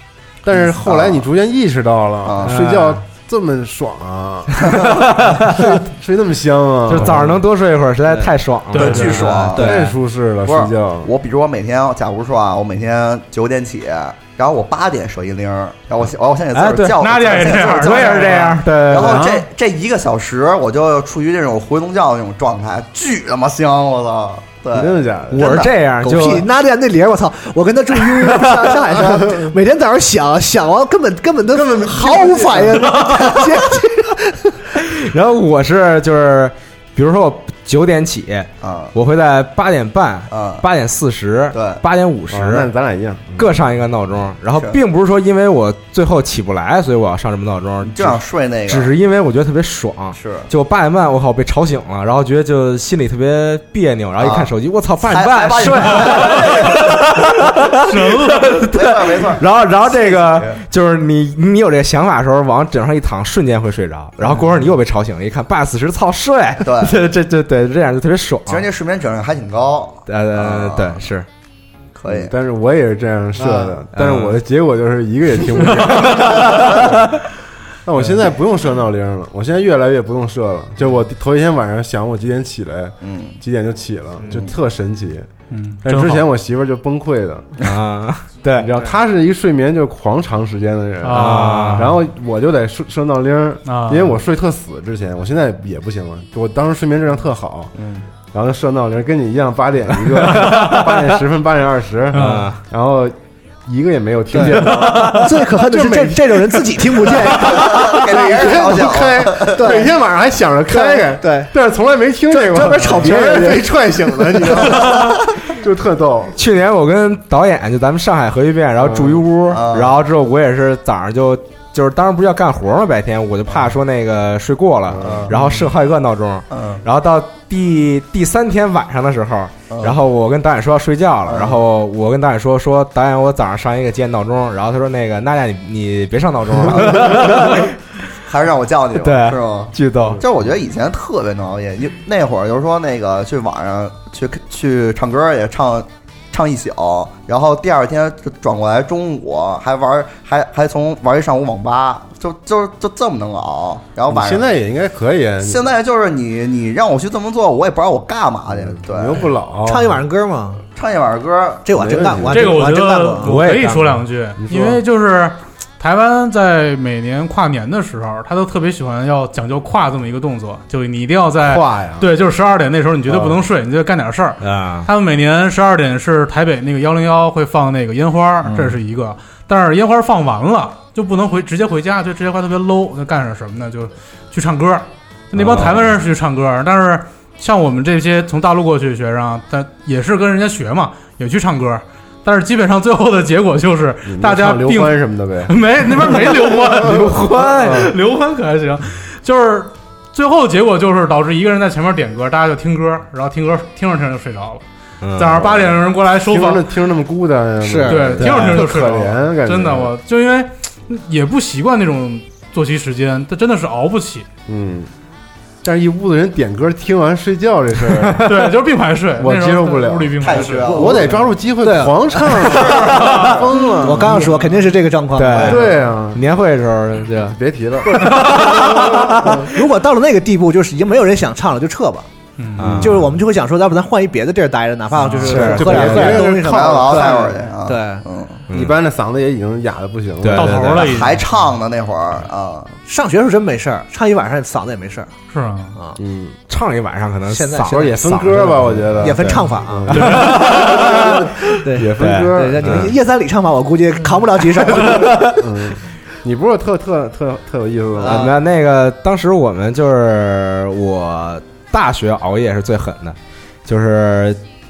但是后来你逐渐意识到了啊，睡觉这么爽 啊，睡睡那么香啊，就早上能多睡一会儿，实在太爽了，对巨爽。对太舒适啊了，啊不是睡觉。我比如我每天，假如说啊，我每天九点起，然后我八点设一铃儿，然后我现我现在哎自个对儿叫，娜姐也这样我现在自个我儿也叫是这样，嗯对，对然后对这这一个小时，我就处于这种回笼觉的那种状态，巨他妈香！我操，你真对，的假的？我是这样，狗就屁！那点那铃儿，我操！我跟他住一个月上上海山，每天早上响响完，根本根本都根本毫无反应，然后我是就是，比如说我九点起，啊我会在八点半、啊，八点四十、对嗯八点五十啊那咱俩一样，各上一个闹钟。然后是并不是说因为我最后起不来，所以我要上这么闹钟，就想睡那个，只只是因为我觉得特别爽。嗯是就八点半，我靠被吵醒了，然后觉得就心里特别别扭，然后一看手机，我操八点还还半啊八点睡， 没错没错，然后然后这个就是你你有这个想法的时候，往枕上一躺，瞬间会睡着，然后过会儿你又被吵醒了，一看八点四十，操睡，嗯对 这这这对这样就特别爽。其实啊这睡眠质量还挺高，呃，对，是可以。啊但是我也是这样设的，但是我的结果就是一个也听不见。那我现在不用设闹铃了，我现在越来越不用设了。就我头一天晚上想我几点起来，嗯，几点就起了，就特神奇。嗯但之前我媳妇儿就崩溃的 啊，对，然后她是一睡眠就狂长时间的人啊然后我就得设设闹铃儿啊因为我睡特死，之前我现在也不行了，我当时睡眠质量特好，嗯，然后设闹铃儿跟你一样，八点一个，八点十分，八点二十，嗯然后一个也没有听见，最可恨的是这这种人自己听不见，给别人天吵不 架，开，每天晚上还想着开开， 对，但是从来没听见过，专门吵别人被踹醒的，你知道吗？ 就特逗，去年我跟导演就咱们上海核聚变，然后住一屋，嗯然后之后我也是早上就就是当时不是要干活嘛，白天我就怕说那个睡过了，嗯然后设好几个闹钟，嗯然后到第第三天晚上的时候，嗯然后我跟导演说要睡觉了，嗯然后我跟导演说说导演我早上上一个接闹钟，然后他说那个娜娜你你别上闹钟了，还是让我叫你吧，对是吗？巨逗就是我觉得以前特别能熬夜，因那会儿就是说那个去晚上去去唱歌也唱唱一宿，然后第二天就转过来中午还玩还还从玩一上午网吧，就就就这么能熬，然后你晚上现在也应该可以，啊现在就是你你让我去这么做，我也不知道我干啊嘛去，对你，又嗯不老，唱一晚上歌嘛，唱一晚上歌，这我还真干过，这个我还觉真干得过。我也可以干说过两句你，说因为就是台湾在每年跨年的时候，他都特别喜欢要讲究跨这么一个动作，就你一定要在话 呀，对，就是十二点那时候你绝对不能睡，你就干点事儿。啊，他们每年十二点是台北那个幺零幺会放那个烟花，嗯这是一个，但是烟花放完了就不能回直接回家，就这些花特别 low，那干点什么呢？就去唱歌，那帮台湾人是去唱歌，但是像我们这些从大陆过去的学生，啊但也是跟人家学嘛，也去唱歌，但是基本上最后的结果就是 你们大家唱刘并，欢什么的呗 没那边没刘欢， 刘欢，刘欢可还行，就是最后结果就是导致一个人在前面点歌，大家就听歌，然后听歌听着听着就睡着了。嗯早上八点有人过来收听着房那，听着那么孤单，啊是对，听着听着就睡着特可了。怜感觉真的，我就因为嗯也不习惯那种作息时间，他真的是熬不起。嗯。但是，一屋子人点歌听完睡觉这事儿，对，就是并排睡，我那时候接受不了屋里并排太睡绝。了， 我得抓住机会对啊狂唱，啊 疯了！我刚要说，肯定是这个状况。对对啊，年会的时候就别提了，如果到了那个地步，就是已经没有人想唱了，就撤吧。嗯，啊就是我们就会想说，要不咱换一别的地儿待着，哪怕就是是喝点就别喝点东西什看么完了的。待会儿去啊，对，嗯，嗯一般的嗓子也已经哑的不行了。对到头了已经。还唱呢那会儿啊，上学时候真没事儿，唱一晚上嗓子也没事儿。是啊，嗯，唱一晚上可能现在嗓其子实也分歌吧，我觉得嗯也分唱法啊对对，也嗯分歌对，。那你们夜三里唱吧，我估计扛不了几首。嗯，你不是特特特特有意思吗？啊，那那个当时我们就是我大学熬夜是最狠的，就是